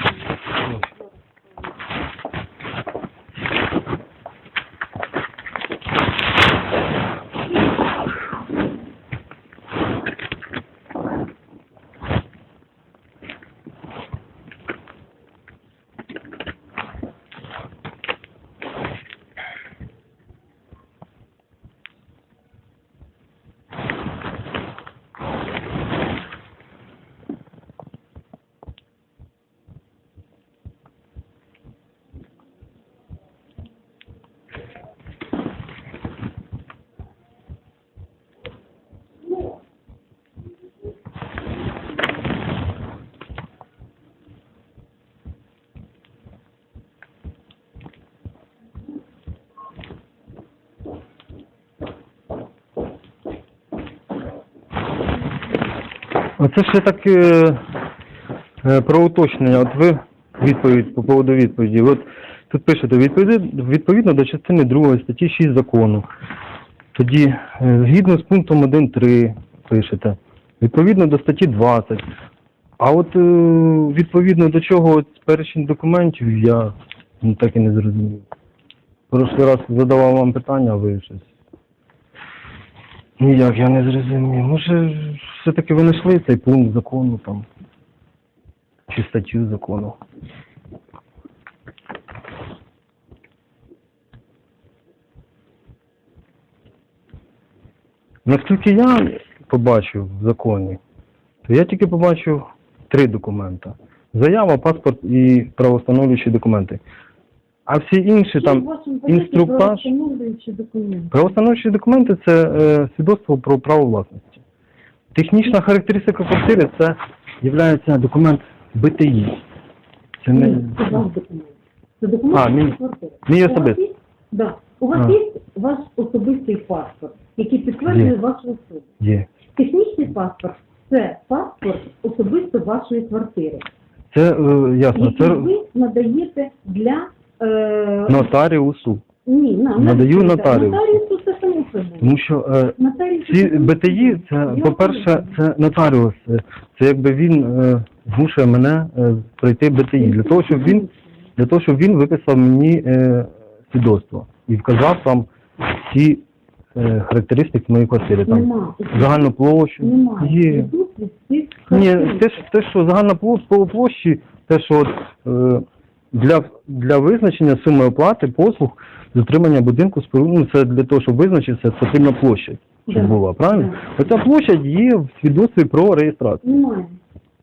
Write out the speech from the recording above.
Оце ще так е, е, про уточнення. От ви відповідь по поводу відповіді. От тут пишете відповідно, відповідно до частини 2 статті 6 закону. Тоді е, згідно з пунктом 1.3 пишете. Відповідно до статті 20. А от е, відповідно до чого от перечень документів я ну, так і не зрозумів. Прошлий раз задавав вам питання, а ви щось. Ніяк я не зрозумів. Може, все-таки ви знайшли цей пункт закону там. Чи статтю закону. Наскільки я побачив в законі, то я тільки побачив три документа. Заява, паспорт і правостановлюючі документи. А всі інші там інструктаж. Правостановчі документи це е, свідоцтво про право власності. Технічна характеристика квартири це є документ БТІ. Це не це ваш документ. Це документ А, мій- квартири. мій У вас особистий. є- Да. У вас А. є ваш особистий паспорт, який підтверджує Є. вашу особу. є. Технічний паспорт це паспорт особисто вашої квартири, Це е, ясно. який Це ви надаєте для е, нотаріусу. ні, на, надаю нотаріусу. Нотаріусу це само. Тому що е, ці БТІ, це, Я по-перше, це нотаріус. Е, Це якби він е, змушує мене е, пройти БТІ. Для того, щоб він для того, щоб він виписав мені е, свідоцтво і вказав там всі е, характеристики моєї квартири. Там Нема. загальну площу. Немає. Є. Ні, те, що- те, що загальна пло- по площі, те, що от, е, для, для визначення суми оплати послуг з будинку ну, це для того, щоб визначитися, потрібна площадь, щоб Да. була, правильно? Оця площадь є в свідоцтві про реєстрацію. Немає.